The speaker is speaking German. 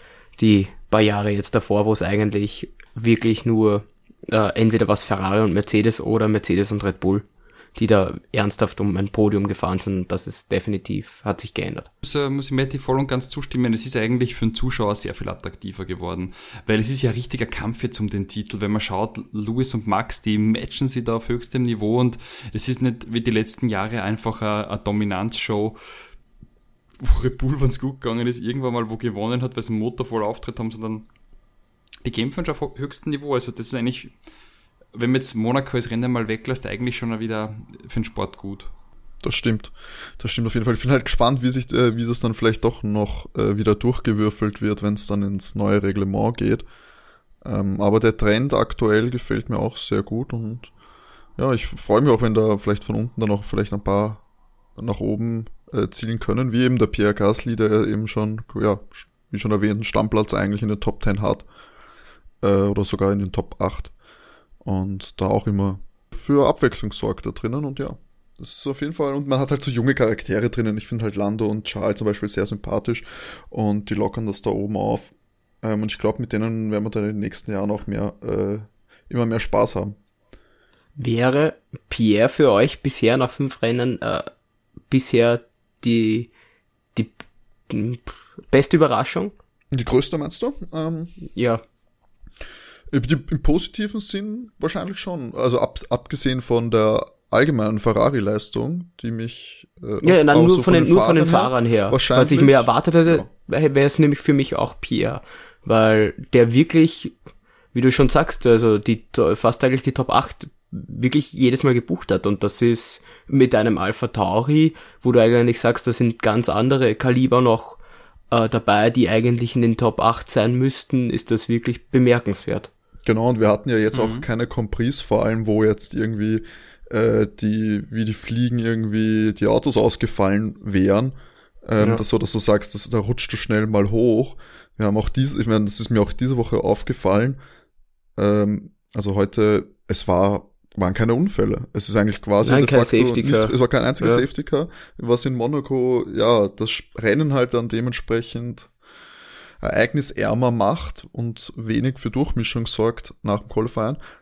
die paar Jahre jetzt davor, wo es eigentlich wirklich nur äh, entweder was Ferrari und Mercedes oder Mercedes und Red Bull, die da ernsthaft um ein Podium gefahren sind. Das ist definitiv, hat sich geändert. muss, äh, muss ich Matti voll und ganz zustimmen. Es ist eigentlich für den Zuschauer sehr viel attraktiver geworden, weil es ist ja ein richtiger Kampf jetzt um den Titel. Wenn man schaut, Lewis und Max, die matchen sie da auf höchstem Niveau und es ist nicht wie die letzten Jahre einfach eine, eine Dominanzshow, wo Red wenn es gut gegangen ist, irgendwann mal wo gewonnen hat, weil sie einen Motor voll Auftritt haben, sondern die kämpfen schon auf höchstem Niveau. Also das ist eigentlich, wenn man jetzt Monaco als Rennen mal weglässt, eigentlich schon wieder für den Sport gut. Das stimmt. Das stimmt auf jeden Fall. Ich bin halt gespannt, wie sich, äh, wie das dann vielleicht doch noch äh, wieder durchgewürfelt wird, wenn es dann ins neue Reglement geht. Ähm, aber der Trend aktuell gefällt mir auch sehr gut und ja, ich freue mich auch, wenn da vielleicht von unten dann auch vielleicht ein paar nach oben äh, zielen können, wie eben der Pierre Gasly, der eben schon, ja, wie schon erwähnt, einen Stammplatz eigentlich in den Top 10 hat. Äh, oder sogar in den Top 8. Und da auch immer für Abwechslung sorgt da drinnen und ja, das ist auf jeden Fall, und man hat halt so junge Charaktere drinnen. Ich finde halt Lando und Charles zum Beispiel sehr sympathisch und die lockern das da oben auf. Ähm, und ich glaube, mit denen werden wir dann in den nächsten Jahren auch mehr, äh, immer mehr Spaß haben. Wäre Pierre für euch bisher nach fünf Rennen äh, bisher die, die m, beste Überraschung? Die größte meinst du? Ähm, Ja. Im positiven Sinn wahrscheinlich schon. Also ab, abgesehen von der allgemeinen Ferrari-Leistung, die mich äh, ja, nein, nur, so von den, nur von den Fahrern her. Wahrscheinlich, Was ich mir erwartet hätte, ja. wäre es nämlich für mich auch Pierre, weil der wirklich, wie du schon sagst, also die fast eigentlich die Top 8 wirklich jedes Mal gebucht hat und das ist mit einem Alpha Tauri, wo du eigentlich sagst, da sind ganz andere Kaliber noch äh, dabei, die eigentlich in den Top 8 sein müssten, ist das wirklich bemerkenswert. Genau, und wir hatten ja jetzt mhm. auch keine Compris, vor allem wo jetzt irgendwie äh, die, wie die Fliegen irgendwie die Autos ausgefallen wären. Ähm, ja. das so, dass du sagst, dass, da rutscht du schnell mal hoch. Wir haben auch diese, ich meine, das ist mir auch diese Woche aufgefallen. Ähm, also heute, es war waren keine Unfälle. Es ist eigentlich quasi Nein, kein Safety Car. Nicht, es war kein einziger ja. Safety Car. Was in Monaco, ja, das Rennen halt dann dementsprechend ereignisärmer macht und wenig für Durchmischung sorgt nach dem Qualifying.